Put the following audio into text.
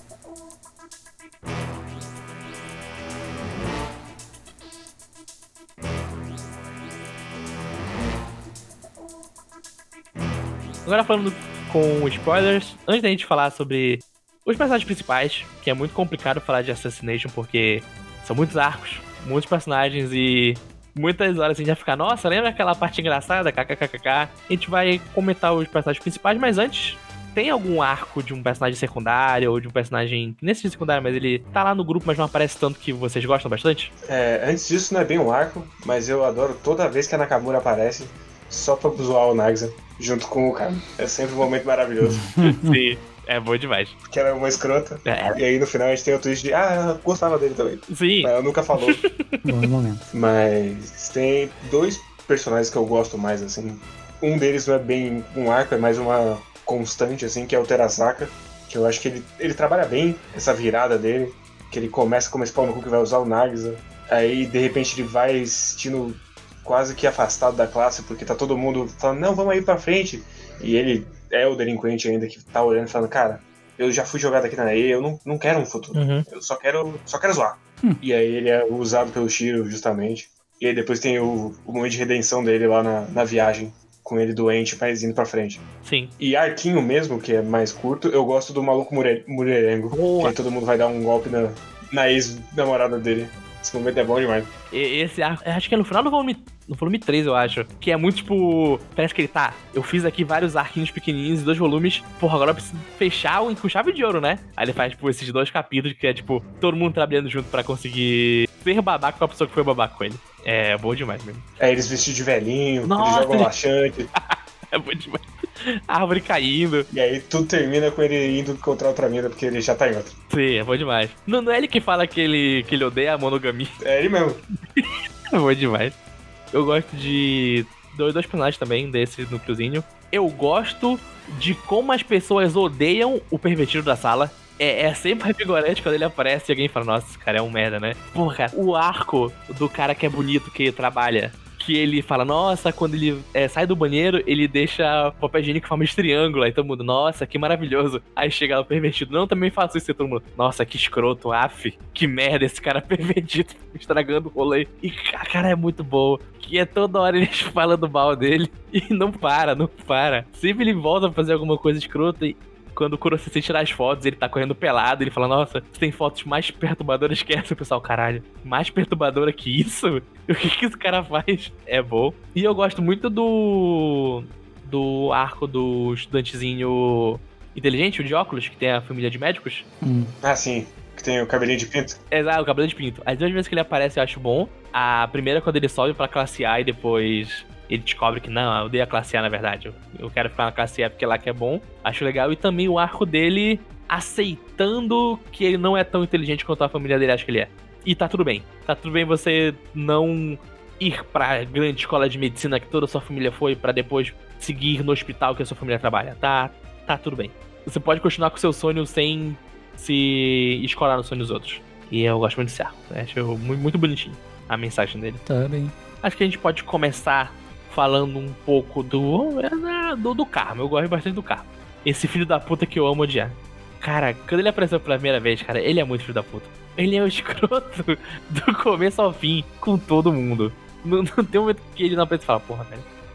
Agora falando com spoilers, antes da gente falar sobre os personagens principais, que é muito complicado falar de Assassination porque são muitos arcos, muitos personagens e muitas horas a gente vai ficar, nossa, lembra aquela parte engraçada, kkkk. A gente vai comentar os personagens principais, mas antes, tem algum arco de um personagem secundário ou de um personagem, nesse secundário, mas ele tá lá no grupo, mas não aparece tanto que vocês gostam bastante? É, antes disso não é bem um arco, mas eu adoro toda vez que a Nakamura aparece, só pra zoar o Nagisa junto com o cara. É sempre um momento maravilhoso. Sim. É bom demais. Porque ela é uma escrota. É. E aí no final a gente tem o twist de, ah, eu gostava dele também. Sim. Mas ela nunca falou. Bons momentos. Mas tem dois personagens que eu gosto mais, assim. Um deles não é bem um arco, é mais uma constante, assim, que é o Terasaka. Que eu acho que ele, ele trabalha bem essa virada dele. Que ele começa como esse pau no cu que vai usar o Nagisa. Aí, de repente, ele vai sentindo quase que afastado da classe, porque tá todo mundo falando, não, vamos aí pra frente. E ele é o delinquente ainda que tá olhando e falando, cara, eu já fui jogado aqui na areia, eu não, não quero um futuro. Uhum. Eu só quero, só quero zoar. Hum. E aí ele é usado pelo Shiro, justamente. E aí depois tem o, o momento de redenção dele lá na, na viagem, com ele doente, mas indo pra frente. Sim. E arquinho mesmo, que é mais curto, eu gosto do maluco mulherengo. Boa. Que aí todo mundo vai dar um golpe na, na ex-namorada dele. Esse momento é bom demais. Esse arco, acho que é no final do volume, no volume 3, eu acho. Que é muito tipo. Parece que ele tá. Eu fiz aqui vários arquinhos pequenininhos, dois volumes. Porra, agora eu preciso fechar com chave de ouro, né? Aí ele faz, tipo, esses dois capítulos que é, tipo, todo mundo trabalhando junto pra conseguir ser babaca com a pessoa que foi babaca com ele. É bom demais mesmo. Aí eles vestidos de velhinho, Nossa, eles jogam ele- laxante. É bom demais. Árvore caindo. E aí tudo termina com ele indo encontrar outra mina, porque ele já tá em outra. Sim, é bom demais. Não, não é ele que fala que ele, que ele odeia a monogamia. É ele mesmo. É bom demais. Eu gosto de dois, dois personagens também desse núcleozinho. Eu gosto de como as pessoas odeiam o pervertido da sala. É, é sempre revigorante quando ele aparece e alguém fala, nossa, esse cara é um merda, né? Porra, o arco do cara que é bonito, que trabalha. Que ele fala, nossa, quando ele é, sai do banheiro, ele deixa papel higiênico em forma de triângulo. Aí todo mundo, nossa, que maravilhoso. Aí chega lá o pervertido, não, também faço isso. E todo mundo, nossa, que escroto, af, que merda esse cara pervertido, estragando o rolê. E, ca- cara, é muito bom. Que é toda hora eles falando mal dele e não para, não para. Sempre ele volta pra fazer alguma coisa escrota e quando o Kurosensei tirar as fotos, ele tá correndo pelado, ele fala, nossa, você tem fotos mais perturbadoras que essa, pessoal, caralho, mais perturbadora que isso? O que que esse cara faz? É bom. E eu gosto muito do do arco do estudantezinho inteligente, o de óculos, que tem a família de médicos. Hum. Ah, sim. Que tem o cabelinho de pinto. Exato, o cabelo de pinto. As duas vezes que ele aparece eu acho bom. A primeira é quando ele sobe pra classe A e depois ele descobre que não, eu odeio a classe A na verdade. Eu, quero ficar na classe A porque lá que é bom. Acho legal. E também o arco dele aceitando que ele não é tão inteligente quanto a família dele acha que ele é. E tá tudo bem. Tá tudo bem você não ir pra grande escola de medicina que toda a sua família foi pra depois seguir no hospital que a sua família trabalha. Tá, tá tudo bem. Você pode continuar com seu sonho sem se escorar no sonho dos outros. E eu gosto muito desse arco. Acho muito, muito bonitinho a mensagem dele. Tá bem. Acho que a gente pode começar falando um pouco do. é, do, do Karma. Eu gosto bastante do Karma. Esse filho da puta que eu amo odiar. Cara, quando ele apareceu pela primeira vez, cara, ele é muito filho da puta. Ele é o escroto do começo ao fim com todo mundo. Não, não tem um momento que ele não aparece e fala, porra, velho,